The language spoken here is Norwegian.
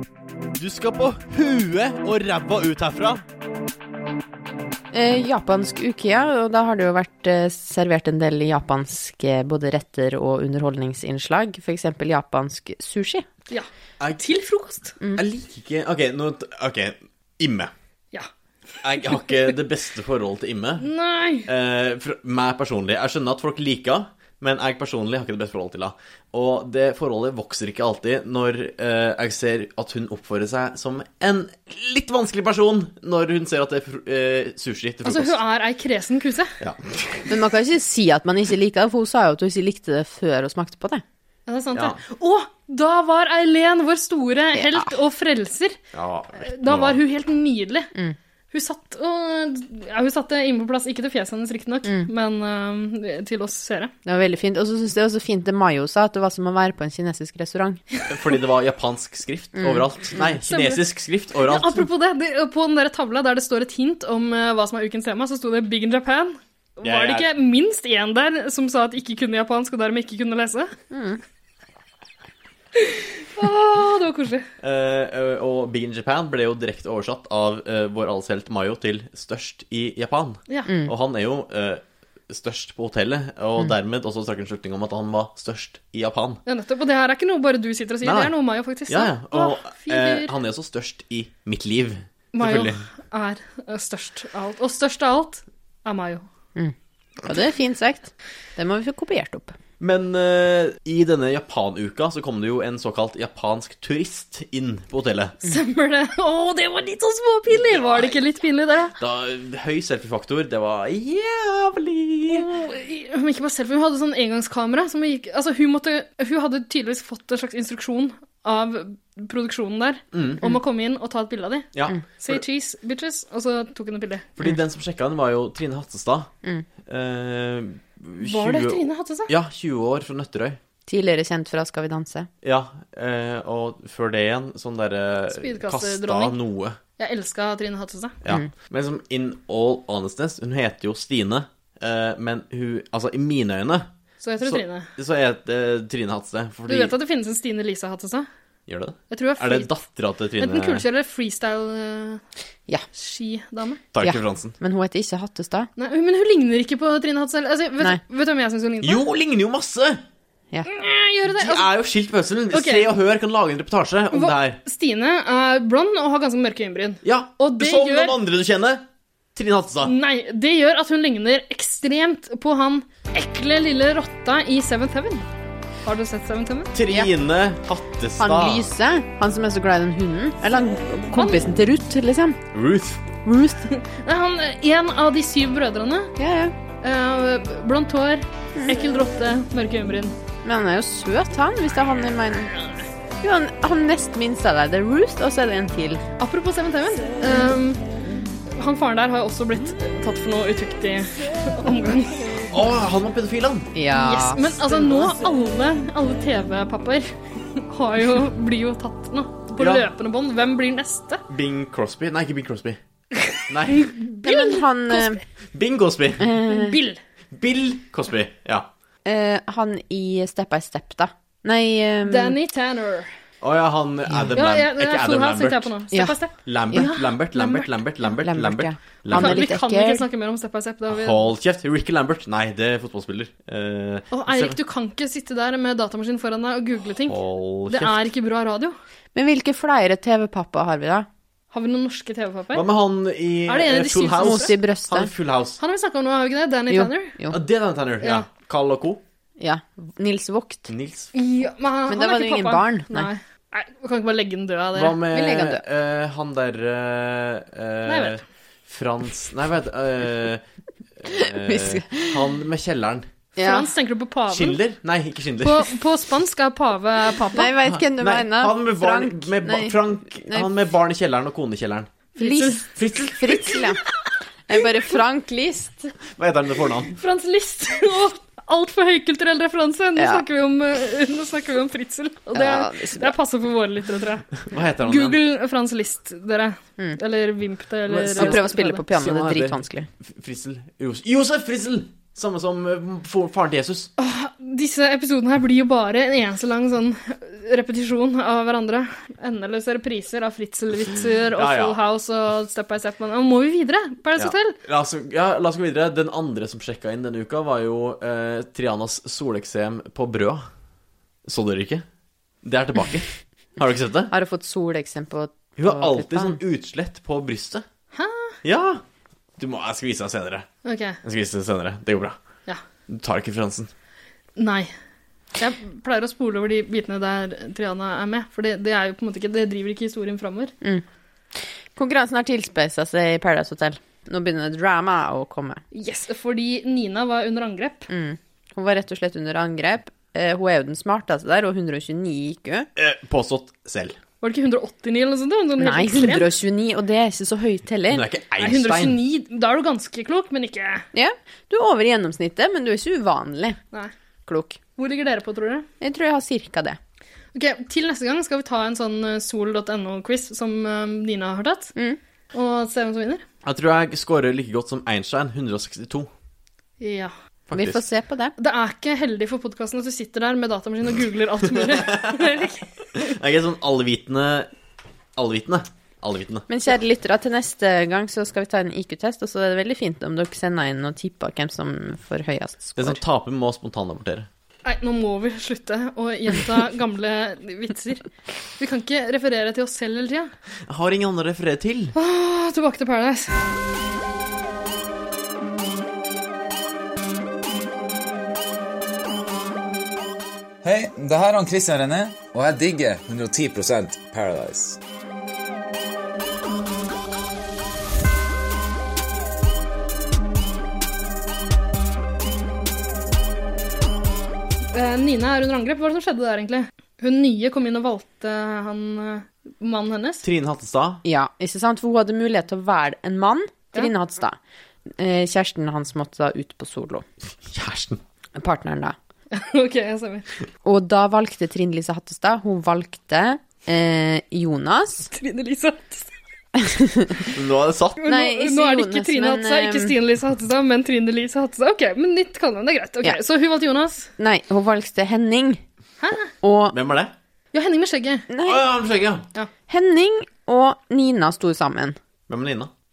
Du skal på huet og ræva ut herfra. Eh, japansk uke, ja. Og da har det jo vært eh, servert en del japanske både retter og underholdningsinnslag. F.eks. japansk sushi. Ja. Jeg- Til frokost. Mm. Jeg liker ikke OK, nå OK. Imme. Ja. Jeg har ikke det beste forholdet til Imme. Nei. Eh, for meg personlig. Jeg skjønner at folk liker henne, men jeg personlig har ikke det beste forholdet til henne. Og det forholdet vokser ikke alltid når eh, jeg ser at hun oppfører seg som en litt vanskelig person når hun ser at det er fr eh, sushi til Altså, frokost. hun er ei kresen kuse. ja. Men man kan ikke si at man ikke liker det, for hun sa jo at hun ikke likte det før hun smakte på det. Ja, det er sant, Ja. det. Og da var Eileen vår store helt og frelser. Da var hun helt nydelig. Hun satt og ja, Hun satte inn på plass, ikke til fjeset hennes riktignok, men øhm, til oss seere. Det var veldig fint. Og så syns jeg også fint det Mayo sa, at det var som å være på en kinesisk restaurant. Fordi det var japansk skrift overalt. Nei, kinesisk skrift overalt. Mm. Apropos det, det, på den der tavla der det står et hint om eh, hva som er ukens tema, så sto det Big in Japan. Var det Jeg er- ikke minst én der som sa at ikke kunne japansk og dermed ikke kunne lese? Mm. Åh, det var koselig. Eh, og Big in Japan ble jo direkte oversatt av eh, vår allshelt Mayo til størst i Japan. Ja. Og han er jo eh, størst på hotellet, Mm. og dermed også trakk en slutning om at han var størst i Japan. ja, nettopp. Og det her er ikke noe bare du sitter og sier, Nei, nei. det er noe Mayo faktisk Ja, ja. Og Åh, eh, fyr. han er også størst i mitt liv. Mayo Selvfølgelig. er eh, størst av alt. Og størst av alt er Mayo. Og det er fint sagt. Det må vi få kopiert opp. Men eh, i denne Japanuka så kom det jo en såkalt japansk turist inn på hotellet. Stemmer det? Å, det var litt sånn småpinlig! Var det ikke litt pinlig der, da? Da, høy selfiefaktor. Det var jævlig Mm. Hun ikke bare selfie, hun hadde sånn engangskamera som hun gikk Altså, hun måtte Hun hadde tydeligvis fått en slags instruksjon av produksjonen der Mm. om å komme inn og ta et bilde av dem. Ja. Say cheese, bitches, og så tok hun et bilde. Fordi den som sjekka den, var jo Trine Hattestad. Eh, Mm. Var det 20 Trine hadde seg? Ja, 20 år fra Nøtterøy. Tidligere kjent fra Skal vi danse. Ja, eh, og før det igjen sånn derre Kasta Spydkastedronning. noe. Jeg elska Trine Hattestad. Ja. Men som in all honestness, hun heter jo Stine Eh, men hun Altså, i mine øyne Så heter du Trine. så er det eh, Trine Hatse. Du Fordi vet at det finnes en Stine Lisa-hatt også? Gjør det det? Jeg tror jeg Er det eh? dattera til Trine Enten kulekjører eller freestyle Ja. uh, skidame. Takk, Ja. Fransen? Men hun heter ikke Hattestad. Nei, men hun ligner ikke på Trine Hadsel. Altså, Nei. vet, vet du hvem jeg syns hun ligner på? Jo, ligner jo masse! Ja. Nei, Gjør hun det? De Altså, er jo skilt på høsten. Ok. Se og Hør kan lage en reportasje om Hva- det her. Stine er blond og har ganske mørke øyenbryn. Ja, Og det Som gjør- noen andre du kjenner. Trine Hatstad. Nei, det gjør at hun ligner ekstremt på han ekle lille rotta i Seventh Heaven. Har du sett Seventh Heaven? Trine Hattestad. Han lyse, han som er så glad i den hunden. Eller han kompisen til Ruth, liksom. Ruth. Ruth. Nei, han eh, en av de syv brødrene. Ja, ja. Eh, blondt hår, ekkel rotte, mørke øyenbryn. Men han er jo søt, han, hvis det er han i min Jo, han, han nest minste av deg. Det er Ruth, og så er det en til. Apropos Seventh Heaven. ehm, han faren der har jo også blitt tatt for noe utuktig omgang. Å, han var pedofil, han. Ja. Yes, men altså nå alle, alle TV-papper har jo, blir jo tatt nå. På Ja. løpende bånd. Hvem blir neste? Bing Crosby. Nei, ikke Bing Crosby. Nei, Nei, men han eh, Bing Cosby. Bill. Bill Cosby. Ja. eh, Han i Step by Step, da. Nei eh, Danny Tanner. Å ja, han Adam Ja, Lam- ja, det Ikke er Full Adam House tenkte jeg Lambert. på nå. Step Ja. by step. Lambert, Lambert, Lambert, Lambert, Lambert, Lambert, Lambert. ja. Han Vi er kan, litt vi kan ekkel. ikke snakke mer om step by step. Da. har Vi... Hold kjeft. Ricky Lambert. Nei, det er fotballspiller. Eh, Og Eirik, du kan ikke sitte der med datamaskinen foran deg og google ting. Hold Det kjeft. er ikke bra radio. Men hvilke flere TV-pappa har vi, da? Har vi noen norske Hva TV-papper? med han i Er det en av de eh, Full syv som Mos House? i Han i brøstet. Full House. Han har vi snakka om nå, har vi ikke det? Danny Jo, Tanner? jo. Ja, det er den Tanner. Ja. Ja. Carl og co. Ja. Nils Vogt. Nils. Ja, men han, han Men da er ikke var det jo ingen pappaen. barn, nei. Nei. Nei, Vi kan ikke bare legge den død av Hva dere. med Vi legger han død. eh, han der eh, eh, Nei, jeg vet. Frans Nei, vet eh, eh, Vi skal- Han med kjelleren. Ja. Frans, tenker du på paven? Schindler? Nei, ikke Schindler. På, på spansk er pave papa. Nei, jeg veit hvem du Nei, mener. han med barn, Frank. med ba Nei. Frank Nei. Han med barn i kjelleren og kone i kjelleren. List. Fritzel? Fritzel, ja. Nei, bare Frank List. Hva heter han med fornavn? Frans List og altfor høykulturell referanse. Nå, Ja. snakker vi om, eh, nå snakker vi om Fritzel. Og det, Ja, det er så bra. det passer for våre lyttere, tror jeg. Hva heter han? igjen? Google Frans List, dere. Eller Vimp det, eller Men så- Og prøv Mm. å spille på piano, det Sian er heter- dritvanskelig. F- Fritzel. Jos- Josef Fritzel! Samme som eh, for- faren til Jesus. Disse episodene her blir jo bare en eneste lang sånn repetisjon av hverandre. Endeløse repriser av Fritzel-vitser og Ja, ja. Full House og Step by Step. Men nå må vi videre! Paradise Ja. Hotel. La oss, ja, la oss gå videre. Den andre som sjekka inn denne uka, var jo eh, Trianas soleksem på brød. Så dere ikke? Det er tilbake. Har du ikke sett det? Har du fått soleksempel? Hun har på alltid puppa? sånn utslett på brystet. Hæ? Ja. Du må, jeg skal vise deg senere. Ok. Jeg skal vise deg senere. Det går bra. Ja. Du tar ikke referansen. Nei. Jeg pleier å spole over de bitene der Triana er med, for det, det er jo på en måte ikke Det driver ikke historien framover. Konkurransen har tilspeisa seg i Paradise Hotel. Nå begynner drama å komme. Yes, fordi Nina var under angrep. Hun var rett og slett under angrep. Eh, hun er jo den smarteste der, og 129 gikk hun. Eh, påstått selv. Var det ikke 189 eller noe sånt? da? Sånn helt Nei, ekstremt. 129, og det er ikke så høyt Hun heller. er ikke Nei, Einstein. 129, da er du ganske klok, men ikke Ja, du er over gjennomsnittet, men du er ikke uvanlig Nei. klok. Hvor ligger dere på, tror dere? Jeg tror jeg har cirka det. Ok, Til neste gang skal vi ta en sånn eh, sol.no-quiz som eh, Nina har tatt, Mm. og se hvem som vinner. Jeg tror jeg scorer like godt som Einstein. 162, Ja. Vi får faktisk. se på det. Det er ikke heldig for podkasten at du sitter der med datamaskinen og googler alt mulig. Erik. Jeg er ikke sånn allvitende Allvitende. Allvitende. Men kjære lyttere, til neste gang så skal vi ta en IQ-test, og så er det veldig fint om dere sender inn og tipper hvem som får høyest Den som score. sånn taper, må spontanrapportere. Nei, nå må vi slutte å gjenta gamle vitser. Vi kan ikke referere til oss selv hele tida. Jeg har ingen andre å referere til. Åh, Tilbake til Paradise. Hei, det her er han Christian René, og jeg digger 110 Paradise. Eh, Nina er under angrep. Hva er det som skjedde der, egentlig? Hun nye kom inn og valgte han eh, mannen hennes. Trine Hattestad. Ja, ikke sant? For hun hadde mulighet til å være en mann. Trine Hadstad. Eh, Kjæresten hans måtte da ut på solo. Kjæresten. Partneren, da. ok, jeg stemmer. Og da valgte Trine Lise Hattestad Hun valgte eh, Jonas. Trine Lise. Nå er det satt. Nei, nå, ikke nå er det ikke Jonas, Trine men, Hattestad, ikke ehm, Stine Lise Hattestad, men Trine Lise Hattestad. Ok, men nytt kallenavn, det er greit. Ok, Ja. Så hun valgte Jonas. Nei, hun valgte Henning. Hæ? Og Hvem er det? Ja, Henning med skjegget. Å, Nei, ja, han med skjegget. ja. Henning og Nina sto sammen. Hvem er Nina?